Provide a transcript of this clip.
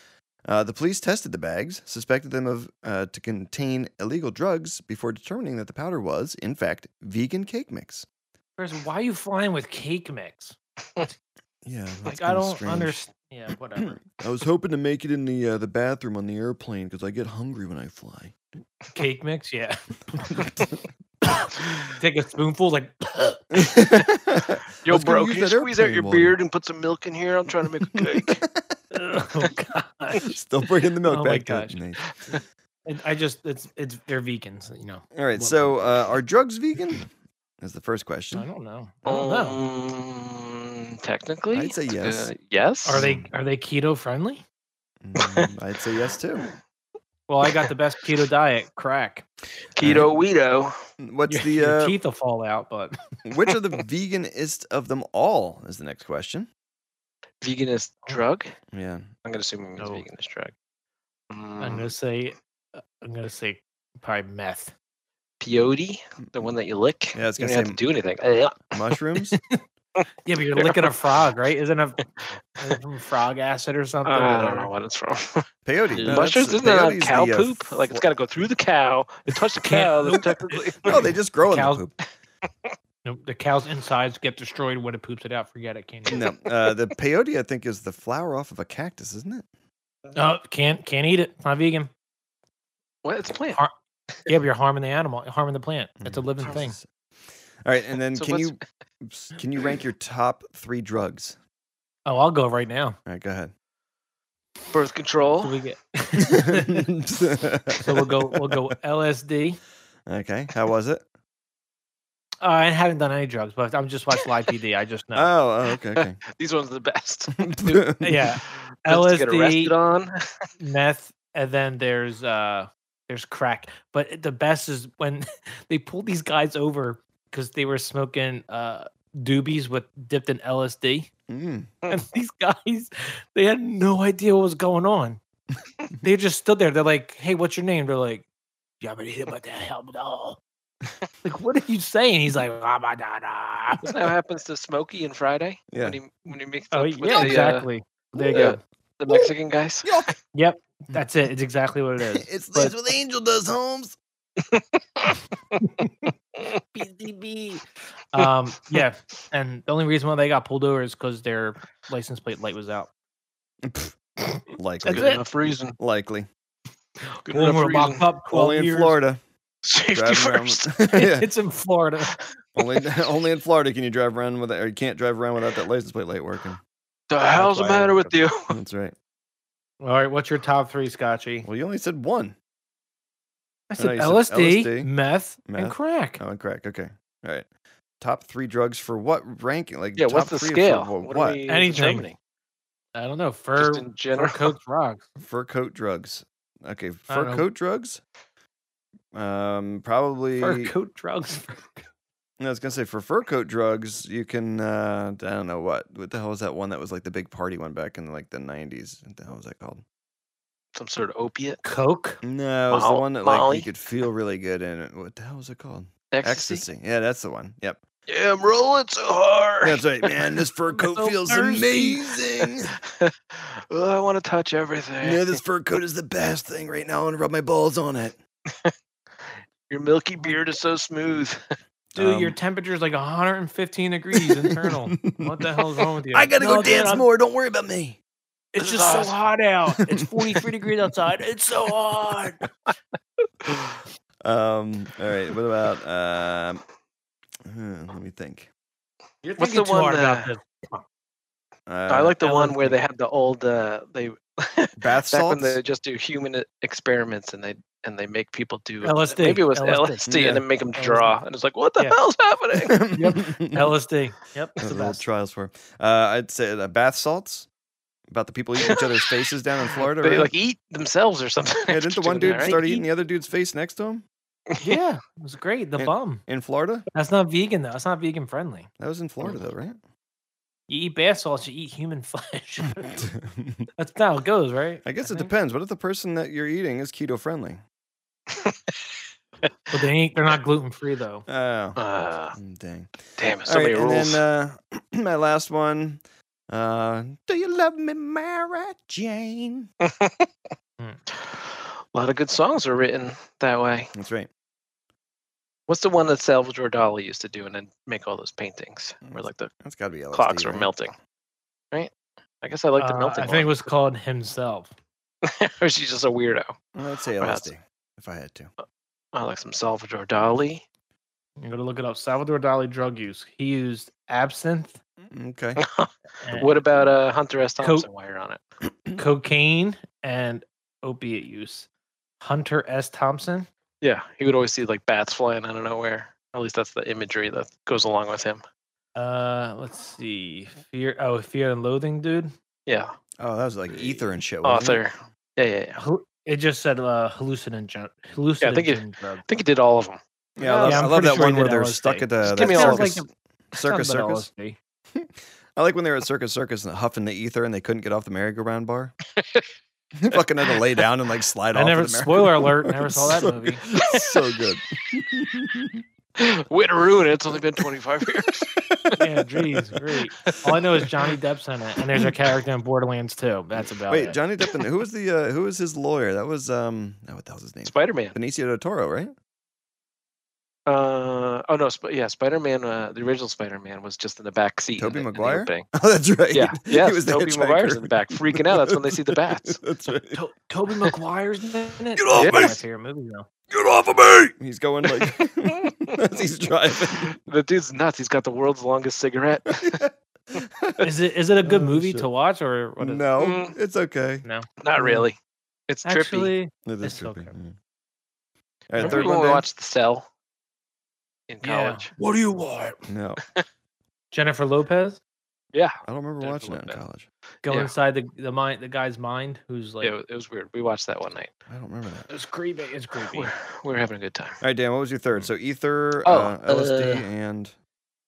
Uh, the police tested the bags, suspected them of uh, to contain illegal drugs before determining that the powder was, in fact, vegan cake mix. First, why are you flying with cake mix? Yeah, Like I don't understand. Yeah, whatever. I was hoping to make it in the uh, the bathroom on the airplane because I get hungry when I fly. cake mix, yeah. Take a spoonful, like Yo, Let's go bro, use can you that squeeze out airplane your water. beard and put some milk in here? I'm trying to make a cake. oh gosh. Still bringing the milk Oh my back. to it. gosh. Nice. And I just it's it's they're vegans, you know. All right, What so uh, are drugs vegan? Is the first I question. don't know. I don't know. um, technically, I'd say it's a yes. good- yes. Are hmm. they are they keto friendly? Mm, I'd say yes too. Well, I got the best keto diet, crack. keto weedo? What's your, the your uh, teeth will fall out, but which of the veganist of them all is the next question? Veganist drug? Yeah, I'm gonna assume it's No. veganist drug. I'm hmm. gonna Mm, say uh, I'm gonna say probably meth. peyote, the one that you lick. Yeah, I was you gonna don't have say to do anything. Yeah. mushrooms. Yeah, but you're licking a frog, right? Isn't it from frog acid or something? I Whatever. don't know what it's from. Peyote. no, that's- Mushrooms isn't that peyote's cow the, uh, poop? like it's fl- got to go through the cow. It touched the Can't- cow. That's nope. technically. No, they just grow in the Cows- poop. Nope, the cow's insides get destroyed when it poops it out. Forget it. Can't eat it. No, uh, the peyote I think is the flower off of a cactus, isn't it? No, can't can't eat it. It's not vegan. What? It's a plant. Har- Yeah, but you're harming the animal, you're harming the plant. It's a Mm. living thing. Jesus. All right, and then So can what's- you oops, can you rank your top three drugs? Oh, I'll go right now. All right, go ahead. Birth control. So we get So we'll go we'll go LSD. Okay, how was it? Uh, I haven't done any drugs, but I'm just watching live PD. I just know. Oh, oh, okay, okay. These ones are the best. yeah, Just to get arrested LSD. on. meth, and then there's uh there's crack. But it- the best is when they pulled these guys over because they were smoking uh doobies with dipped in LSD, Mm. and these guys they had no idea what was going on. they just stood there. They're like, "Hey, what's your name?" They're like, "Yeah, but he's about that help all." like, what are you saying? He's like, "Ah, bah, da, da." Isn't that what happens to Smokey and Friday? When he when he mixed up Oh with yeah, the, uh, exactly. there you yeah. go. the Mexican guys. That's it. It's exactly what it is. it's but- it's what Angel does, Holmes. PDB. um, yeah, and the only reason why they got pulled over is because their license plate light was out. Likely, That's Good it. enough reason. likely. Good When enough we're reason. locked up 12 Only in years. Florida. Safety Driving around first. with- yeah. it's in Florida. only, only in Florida can you drive around with or you can't drive around without that license plate light working. The hell's the why I matter looked with you? That's right. All right, what's your top three, Scotchy? Well, you only said one. I know said you said LSD, LSD, meth, and meth. crack. Oh, and crack. Okay. All right. Top three drugs for what ranking? Like, Yeah, top what's the three for scale? wha- What What? are we Anything. determining? I don't know. Fur, Just in fur general. coats, rocks. Fur coat drugs. Okay, I don't fur know. coat drugs. Um, probably. Fur coat drugs. I was gonna say for fur coat drugs, you can uh I don't know what. What the hell was that one that was like the big party one back in like the nineties? What the hell was that called? Some sort of opiate? Coke. No, it was the Mol- one that like Molly? you could feel really good in it. What the hell was it called? Ecstasy? Yeah, that's the one. Yep. Yeah, I'm rolling so hard. That's right, man. This fur coat so feels thirsty. amazing. oh, I want to touch everything. Yeah, this fur coat is the best thing right now. I want to rub my balls on it. Your milky beard is so smooth. Dude, your Um, temperature's like 115 degrees internal. what the hell is wrong with you? I gotta No, go dude, dance I'm- more. Don't worry about me. It's This is just so awesome. hot out. It's 43 degrees outside. It's so hot. Um. All right. What about um? hmm, let me think. You're What's thinking the one, uh, this. Uh, I like the that one one's where they good. had the old uh, they bath back when salts. they just do human e- experiments and they and they make people do uh, LSD, Maybe it was LSD, LSD, yeah. and then make them LSD. draw. And it's like, what the Yeah. hell's happening? LSD. Yep, it's Those the little best. trials for. 'em. Uh, I'd say uh, bath salts. About the people eating each other's faces down in Florida. They right? like eat themselves or something. yeah, didn't the Keep one doing dude that, start eating the other dude's face next to him yeah, it was great. The And- bum. in Florida? That's not vegan though. That's not vegan friendly. That was in Florida, though, right? You eat bath salts, you eat human flesh. That's how it goes, right? I guess it think. depends. What if the person that you're eating is keto friendly? But they ain't. They're not gluten free though. Oh, Uh, mm, dang. damn, All so right, many and rules. then uh, my last one. Uh, do you love me, Mara Jane? Hmm. a lot of good songs were written that way. That's right. What's the one that Salvador Dali used to do and then make all those paintings Mm, where like the That's got to be LSD. clocks were right? melting? Right? I guess I like the Uh, melting. I think it was called himself. one. or she's just a weirdo. I'd say Or that's- LSD if I had to. I like some Salvador Dali. You're gonna look it up. Salvador Dali drug use. He used absinthe, Mm. Okay. and what about uh, Hunter S. Co- Thompson while you're on it? cocaine, and opiate use. Hunter S. Thompson. Yeah, he would always see like bats flying out of nowhere. At least that's the imagery that goes along with him. Uh, let's see. Fear. Oh, fear and loathing, dude. Yeah, Oh, that was like ether and shit. wasn't it? author. Yeah, yeah, yeah. Hal- It just said uh, hallucinogen. Hallucinogen. think it- drug. I think he did all of them. Yeah, I love, Yeah, I I'm love pretty that sure I one where did they're LSD. stuck at uh, Just that give me all circus, of it. circus Sounds about circus. LSD. I like when they were at circus circus and huffing the ether and they couldn't get off the merry-go-round bar. They fucking had to lay down and like slide I off. of never- the spoiler alert, merry-go-round. never saw that So movie. good. so good. Way to ruin it. It's only been 25 years. Yeah, geez, great. All I know is Johnny Depp's in it, and there's a character in Borderlands 2. That's about Wait, it. Johnny Depp and who was the uh, who was his lawyer? That was um oh, what the hell's his name? Spider Man. Benicio del Toro, right? Uh, oh, no. Sp- yeah, Spider Man, uh, the original Spider Man was just in the back seat. Tobey in the- in the Maguire? opening. Oh, that's right. Yeah, He yes, was the Tobey Maguire's in hitchhiker. the back freaking out. That's when they see the bats. that's right. To- Toby Maguire's in it. Get off That's me! my favorite movie, though. Get off of me! He's going like as he's driving. The dude's nuts. He's got the world's longest cigarette. Is it is it a good Oh, movie shit. to watch or what is it? no, Mm. it's okay. No. Not really. It's trippy. Actually, It It's is trippy. okay. yeah. All right, Remember third when one. we Dan? watched The Cell in Yeah. college? what do you want? No, Jennifer Lopez Yeah. I don't remember Jennifer watching that in Lopez. college. go Yeah. inside the the mind the guy's mind who's like it, wa- it was weird. We watched that one night. I don't remember that. it's creepy, it's creepy. We were, we were having a good time. All right, Dan, what was your Hmm. third? So ether, Oh, uh, LSD, uh, and